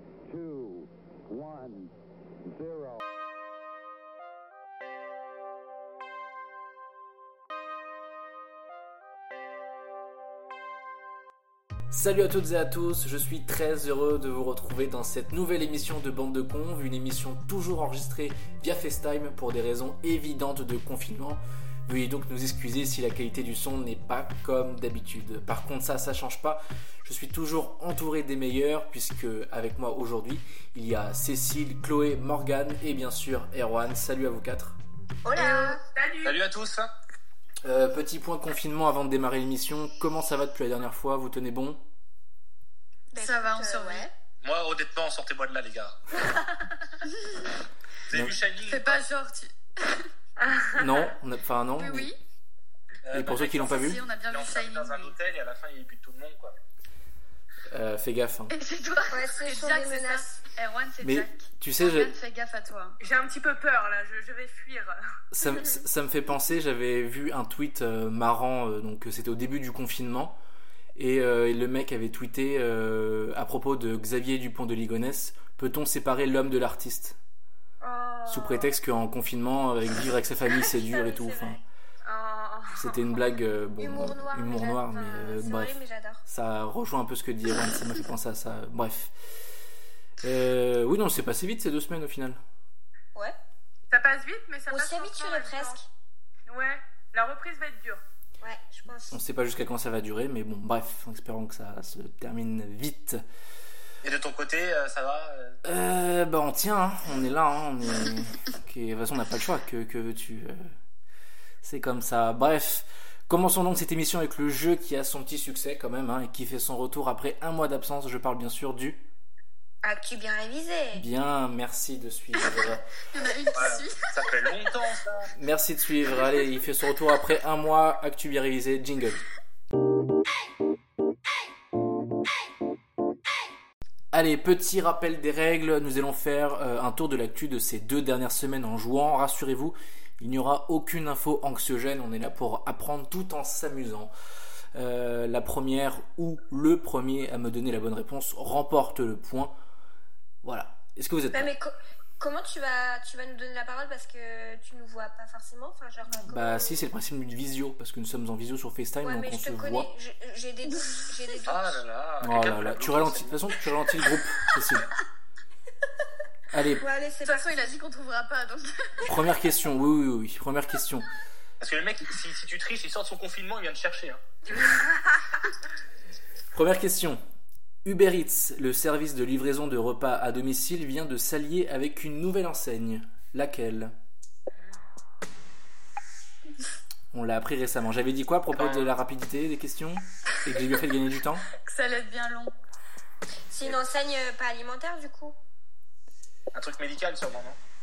two, one, zero. Salut à toutes et à tous, je suis très heureux de vous retrouver dans cette nouvelle émission de Bande de Conve, une émission toujours enregistrée via FaceTime pour des raisons évidentes de confinement. Veuillez donc nous excuser si la qualité du son n'est pas comme d'habitude. Par contre, ça, ça change pas. Je suis toujours entouré des meilleurs puisque avec moi aujourd'hui, il y a Cécile, Chloé, Morgane et bien sûr Erwan. Salut à vous quatre. Hola Salut Salut à tous Euh, petit point confinement avant de démarrer l'émission. Comment ça va depuis la dernière fois Vous tenez bon Ça va, on survit. Moi, honnêtement, sortez-moi de là, les gars. Vous avez Non. vu Shining Fais pas genre, tu... Non, on a- enfin non. Oui, oui. Euh, Et pour ceux Patrick, qui l'ont pas si, Oh, vu, on a bien Il est vu enfermé Shining. dans un hôtel et à la fin, il bute tout le monde, quoi. euh, fais gaffe. hein. Et c'est toi Ouais, c'est Eh, C'est chaud Jack, des c'est menaces. ça Erwan, c'est Mais Jack. tu sais, j'ai- Morgane, fais gaffe à toi. J'ai un petit peu peur là, je, je vais fuir. ça, me- ça me fait penser, j'avais vu un tweet euh, marrant, euh, donc euh, c'était au début du confinement, et euh, le mec avait tweeté euh, à propos de Xavier Dupont de Ligonnès, peut-on séparer l'homme de l'artiste Oh. Sous prétexte qu'en confinement, avec vivre avec sa famille, c'est dur et tout. C'est vrai. Enfin, Oh. c'était une blague, euh, bon, Humour noir. mais humour j'adore. noir, mais Enfin, euh, c'est bref. horrible, mais j'adore. Ça rejoint un peu ce que dit Erwan, ça m'a fait penser à ça. Bref. Euh, oui, non, c'est passé vite ces deux semaines au final. Ça passe vite, mais ça On passe s'y lentement en habituerait même temps. presque. Ouais, la reprise va être dure. Ouais, je pense. On sait pas jusqu'à quand ça va durer, mais bon, bref, en espérant que ça se termine vite. Et de ton côté, euh, ça va euh, Euh, bah on tient, hein. on est là, hein. on est... ok, de toute façon on n'a pas le choix, que, que veux-tu euh, C'est comme ça. Bref, commençons donc cette émission avec le jeu qui a son petit succès quand même, hein, et qui fait son retour après un mois d'absence, je parle bien sûr du... As-tu bien révisé Bien, merci de suivre. euh, Il y en a une qui Voilà. suit. Ça fait longtemps, ça. merci de suivre, allez, il fait son retour après un mois, actu bien révisé, jingle. Allez, petit rappel des règles, nous allons faire euh, un tour de l'actu de ces deux dernières semaines en jouant. Rassurez-vous, il n'y aura aucune info anxiogène, on est là pour apprendre tout en s'amusant. Euh, la première ou le premier à me donner la bonne réponse remporte le point. Voilà. Est-ce que vous êtes Bah, prêts mais co- comment tu vas, tu vas nous donner la parole parce que tu nous vois pas forcément Enfin, genre, comment- Bah si, c'est le principe d'une visio, parce que nous sommes en visio sur FaceTime, Ouais, donc mais on je se te connais. voit. je- J'ai des doutes. J'ai des doutes. Ah là là. Oh quelqu'un là peut là, le tu bloquer, ralentis, de toute façon tu ralentis le groupe, Cécile. Allez, Ouais, allez, De c'est toute parti. façon, il a dit qu'on trouvera pas, donc... première question, oui, oui, oui, première question. c'est- Parce que le mec, si, si tu triches, il sort de son confinement, il vient te chercher. Hein. Première question. Uber Eats, le service de livraison de repas à domicile, vient de s'allier avec une nouvelle enseigne. Laquelle On l'a appris récemment. J'avais dit quoi à propos de la rapidité des questions Et que j'ai bien fait de gagner du temps que ça l'aide bien long. C'est une enseigne euh, pas alimentaire du coup. Un truc médical, sûrement, non